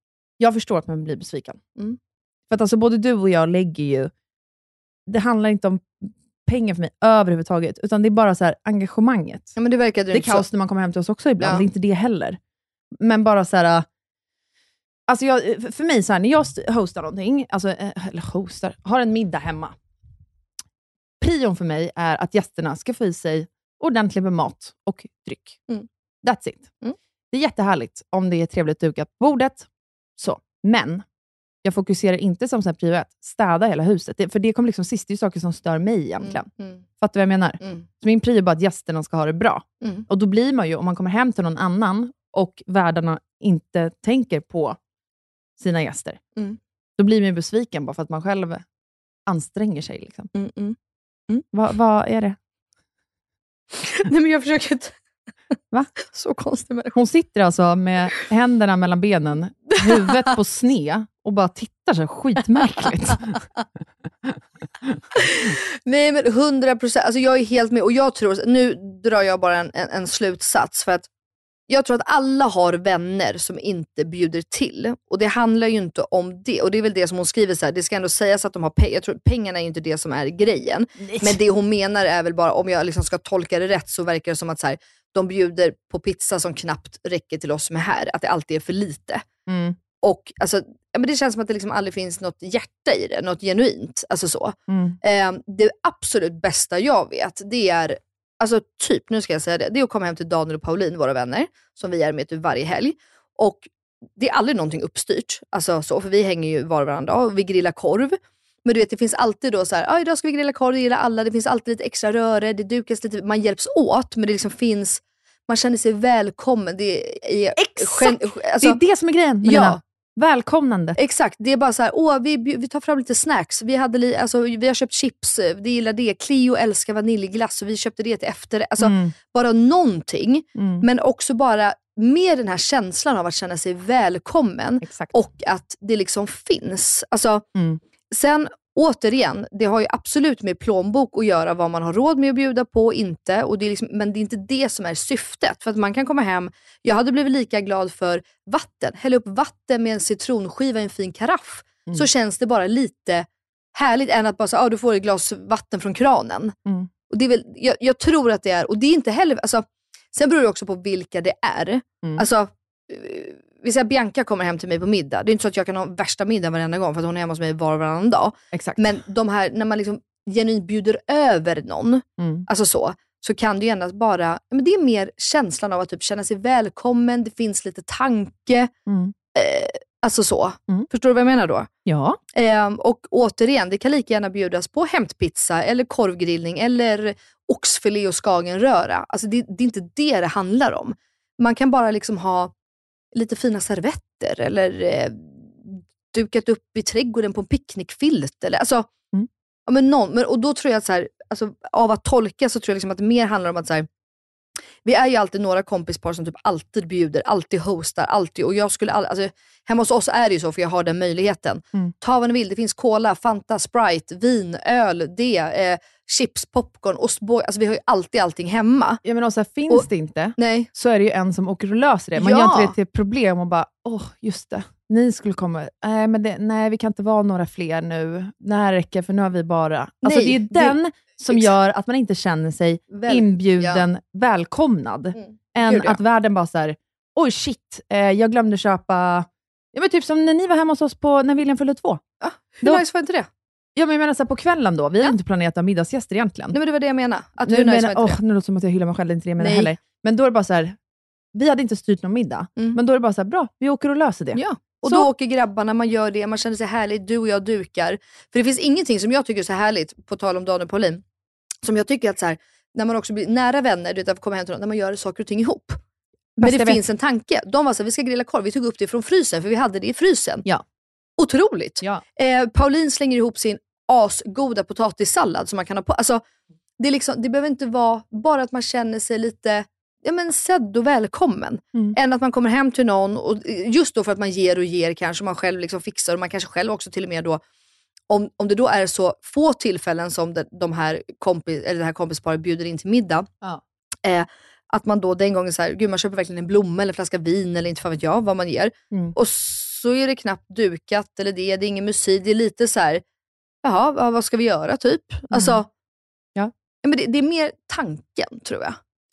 jag förstår att man blir besviken. Mm. För att alltså, både du och jag lägger ju... Det handlar inte om pengar för mig överhuvudtaget, utan det är bara så här engagemanget. Ja, men det verkade Det är kaos så. när man kommer hem till oss också ibland, Ja. det är inte det heller. Men bara så här... Alltså jag, för- mig, så här, när jag st- hostar någonting, alltså, eh, eller hostar, har en middag hemma. Prion för mig är att gästerna ska få i sig ordentligt med mat och dryck. Mm. That's it. Mm. Det är jättehärligt om det är trevligt dukat på bordet. Så. Men jag fokuserar inte som så ett, städa hela huset. Det, för det kommer liksom sist, det är saker som stör mig egentligen. Mm. Mm. Fattar du vad jag menar? Mm. Så min prio är bara att gästerna ska ha det bra. Mm. Och då blir man ju, om man kommer hem till någon annan och värdarna inte tänker på sina gäster, Mm. då blir man ju besviken bara för att man själv anstränger sig. Liksom. Mm. Mm. Vad vad är det? Nej, men jag försöker. Va? Så konstig människa. Hon sitter alltså med händerna mellan benen, huvudet på sne och bara tittar så här skitmärkligt. Nej, men hundra procent. Alltså, jag är helt med. Och jag tror, nu drar jag bara en, en, en slutsats. För att jag tror att alla har vänner som inte bjuder till. Och det handlar ju inte om det. Och det är väl det som hon skriver, så här, det ska ändå sägas att de har pengar. Jag tror pengarna är ju inte det som är grejen. Men det hon menar är väl bara, om jag liksom ska tolka det rätt, så verkar det som att så här, de bjuder på pizza som knappt räcker till oss som är här. Att det alltid är för lite. Mm. Och alltså, ja, men Det känns som att det liksom aldrig finns något hjärta i det, något genuint. Alltså så. Mm. Eh, det absolut bästa jag vet, det är, alltså typ, nu ska jag säga det, det är att komma hem till Daniel och Pauline, våra vänner, som vi är med typ varje helg. Och det är aldrig någonting uppstyrt, alltså så, för vi hänger ju var och varannan dag och vi grillar korv. Men du vet, det finns alltid då så här, ah, idag ska vi grilla korv, det gillar alla, det finns alltid lite extra röre, det dukas lite, man hjälps åt, men det liksom finns, man känner sig välkommen. Det är, Exakt! alltså, det är det som är grejen, Ja, Melina. Välkomnande. Exakt, det är bara så här, åh vi, vi tar fram lite snacks. Vi, hade li, alltså, vi har köpt chips, eh, det gillar det. Cleo älskar vaniljglass och vi köpte det till efter. Alltså, Mm. Bara någonting, Mm. men också bara med den här känslan av att känna sig välkommen Exakt. och att det liksom finns. Alltså, Mm. Sen återigen, det har ju absolut med plånbok att göra vad man har råd med att bjuda på och inte. Och det är liksom, men det är inte det som är syftet. För att man kan komma hem, jag hade blivit lika glad för vatten. Hälla upp vatten med en citronskiva i en fin karaff. Mm. Så känns det bara lite härligt än att bara säga ah, du får ett glas vatten från kranen. Mm. Och det är väl, jag, jag tror att det är, och det är inte heller, alltså, sen beror det också på vilka det är. Mm. Alltså, eh, vi säger att Bianca kommer hem till mig på middag. Det är inte så att jag kan ha värsta middagen varenda gång för att hon är hemma hos mig var och varannan dag. Exakt. Men de här, när man liksom genuint bjuder över någon, Mm. alltså så, så kan det ju endast bara, men det är mer känslan av att typ känna sig välkommen, det finns lite tanke. Mm. Alltså så. Mm. Förstår du vad jag menar då? Ja. Ehm, och återigen, det kan lika gärna bjudas på hämtpizza eller korvgrillning eller oxfilé och skagenröra. Alltså det, det är inte det det handlar om. Man kan bara liksom ha lite fina servetter eller eh, dukat upp i trädgården på en picknickfilt. Eller, alltså, Mm. ja, men någon, men, och då tror jag att så här, alltså, av att tolka så tror jag liksom att det mer handlar om att så här, vi är ju alltid några kompispar som typ alltid bjuder, alltid hostar, alltid. Och jag skulle all, alltså, hemma hos oss är det ju så för jag har den möjligheten. Mm. Ta vad ni vill, det finns cola, Fanta, Sprite, vin, öl, det, eh, chips, popcorn, ostbågar. Alltså vi har ju alltid allting hemma. ja men också, finns Och- det inte, Nej, så är det ju en som åker och löser det. Man Ja. gör inte det till ett problem och bara, åh, just det. Ni skulle komma. Nej, men det, nej, vi kan inte vara några fler nu. Det här räcker, för nu har vi bara... Alltså, Nej, det är det- den som exakt. gör att man inte känner sig Väl- inbjuden, välkomnad. Mm. Än Gud, ja. att världen bara så här, oj shit, eh, jag glömde köpa... Ja, men typ som när ni var hemma hos oss på, när William fyllde två. Ah, hur Då- nice var inte det? Ja, men jag menar så här, på kvällen då, vi Ja. inte planerat att ha middagsgäster egentligen. Nej men det var det jag menade. Att nu, hur nice menar, var inte åh, det? nu låter det som att jag hyllar mig själv, det är inte det jag menar Nej. heller. Men då är det bara så här, vi hade inte styrt någon middag, Mm. men då är det bara så här, bra, vi åker och löser det. Ja. Och Så- då åker grabbarna, man gör det, man känner sig härligt, du och jag dukar. För det finns ingenting som jag tycker är så härligt, på tal om Daniel och Paulin, som jag tycker att så här, när man också blir nära vänner, du vet, att komma hem till någon, när man gör saker och ting ihop. Men det jag vet. finns en tanke. De var så vi ska grilla korv, vi tog upp det från frysen för vi hade det i frysen. Ja. Otroligt! Ja. Eh, Pauline slänger ihop sin asgoda potatissallad som man kan ha på. Alltså, det, liksom, det behöver inte vara bara att man känner sig lite ja, men sedd och välkommen. Mm. Än att man kommer hem till någon, och just då för att man ger och ger kanske, man själv liksom fixar och man kanske själv också till och med då om, om det då är så få tillfällen som de, de här kompis, eller det här kompisparet bjuder in till middag, Ja. eh, att man då den gången så här, gud man köper verkligen en blomma eller en flaska vin eller inte fan vet jag vad man ger. Mm. Och så är det knappt dukat eller det, det är ingen musik, det är lite så här, jaha, vad, ska vi göra typ? Alltså, Mm. Ja. men det, det är mer tanken tror jag.